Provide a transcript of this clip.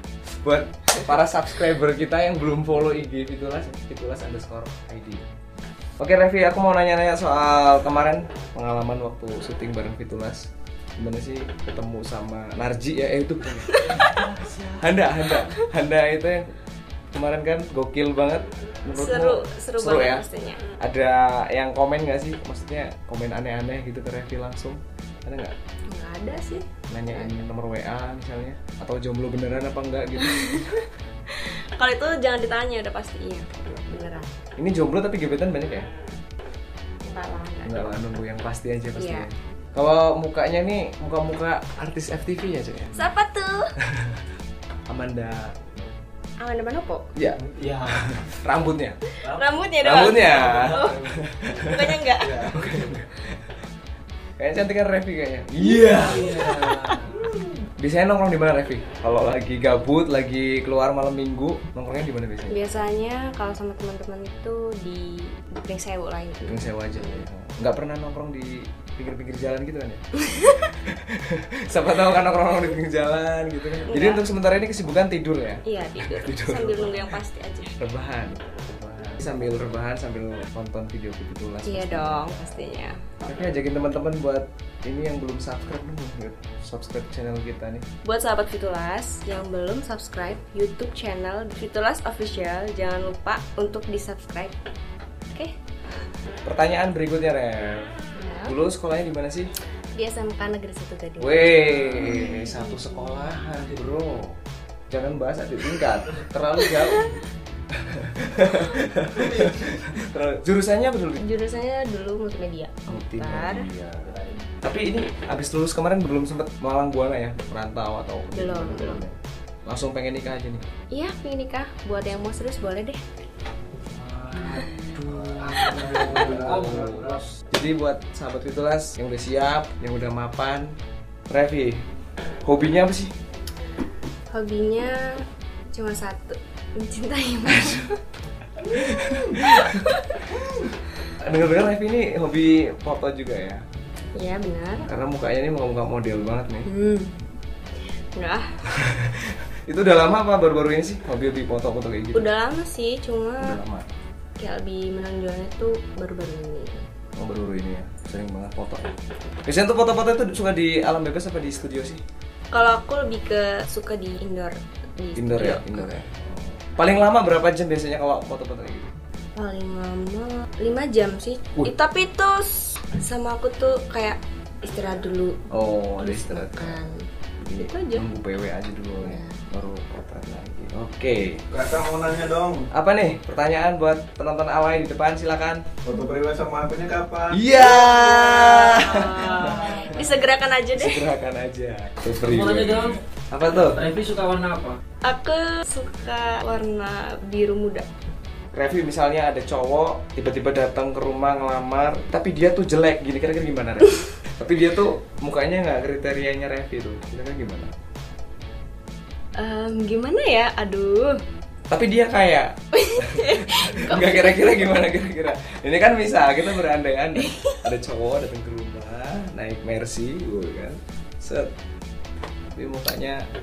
Buat para subscriber kita yang belum follow IG Fitulas, Fitulas underscore ID. Oke Revi, aku mau nanya-nanya soal kemarin pengalaman waktu syuting bareng Fitulas. Gimana sih ketemu sama Narji ya? Eh itu? Handa, Handa, Handa itu yang kemarin kan gokil banget. Menurutmu seru seru, banget ya? pastinya Ada yang komen gak sih? Maksudnya komen aneh-aneh gitu ke Revi langsung? Ada nggak? nggak ada sih. Nanyain nomor WA misalnya atau jomblo beneran apa enggak gitu? Kalau itu jangan ditanya udah pasti iya. Beneran. Ini jomblo tapi gebetan banyak ya? Enggak lah enggak. Lah nunggu yang pasti aja pasti Iya. ya. kalau mukanya nih muka-muka artis FTV ya cuy ya? Siapa tuh? Amanda. Amanda Manopo? Ya Ya. rambutnya? Rambutnya doang? Rambutnya oh, mukanya enggak kayaknya cantik kan Revi kayaknya iya biasanya nongkrong di mana Revi kalau lagi gabut lagi keluar malam minggu nongkrongnya di mana biasanya biasanya kalau sama teman-teman itu di Bukring Sewu lah itu Gedung sewa aja ya. Nggak pernah nongkrong di pinggir-pinggir jalan gitu kan ya? Siapa tahu kan nongkrong di pinggir jalan gitu kan. Jadi Enggak. untuk sementara ini kesibukan tidur ya? iya tidur Tidur. sambil nunggu yang pasti aja Rebahan. Sambil rebahan sambil nonton video lah. iya dong pastinya Tapi ajakin teman-teman buat ini yang belum subscribe dulu, buat subscribe channel kita nih. buat sahabat Fitulas yang belum subscribe YouTube channel Fitulas Official jangan lupa untuk di subscribe oke Pertanyaan berikutnya Rev. Ya. Dulu sekolahnya di mana sih? di SMK Negeri 1 Gading Weh, satu sekolahan bro. Jangan bahas adik tingkat, terlalu jauh. Jurusannya apa dulu? jurusannya dulu multimedia Multimedia. Tapi ini abis lulus kemarin belum sempet malang buana ya, merantau atau Belum, belum. Langsung pengen nikah aja nih. iya pengen nikah buat yang mau serius boleh deh Jadi buat sahabat Fitulas yang udah siap, yang udah mapan, Revi, hobinya apa sih? hobinya cuma satu mencintai Dengar-dengar Revi ini hobi foto juga ya? iya benar Karena mukanya ini muka-muka model banget nih. hmm enggak Itu udah lama apa baru-baru ini sih hobi-hobi foto-foto kayak gitu? udah lama sih cuma Udah lama. kayak lebih menonjolnya tuh baru-baru ini Oh baru ini ya, sering banget foto ya. Biasanya tuh foto-foto itu suka di alam bebas apa di studio sih? kalau aku lebih ke suka di indoor di Indoor studio. ya, indoor ya. Paling lama berapa jam biasanya kalau foto-foto gitu? paling lama 5 jam sih Wih. Eh, tapi itu sama aku tuh kayak istirahat dulu Oh, ada terus istirahat. makan Jadi Itu aja. nunggu PW aja dulu ya, Ya. baru potret lagi. Oke. Kakak mau nanya dong, Apa nih pertanyaan buat penonton awal di depan silakan. foto priwet sama akunnya kapan? Iya. Ah, disegerakan aja deh Segerakan aja. Mau nanya dong, Apa tuh? Revi suka warna apa? aku suka warna biru muda Revi misalnya ada cowok tiba-tiba datang ke rumah ngelamar tapi dia tuh jelek gini kira-kira gimana Revi? tapi dia tuh mukanya nggak kriterianya Revi tuh kira-kira gimana? Em, gimana ya aduh Tapi dia kayak nggak kira-kira gimana kira-kira? Ini kan bisa kita berandai-andai ada cowok datang ke rumah naik Mercy, gitu kan? Set. Tapi mukanya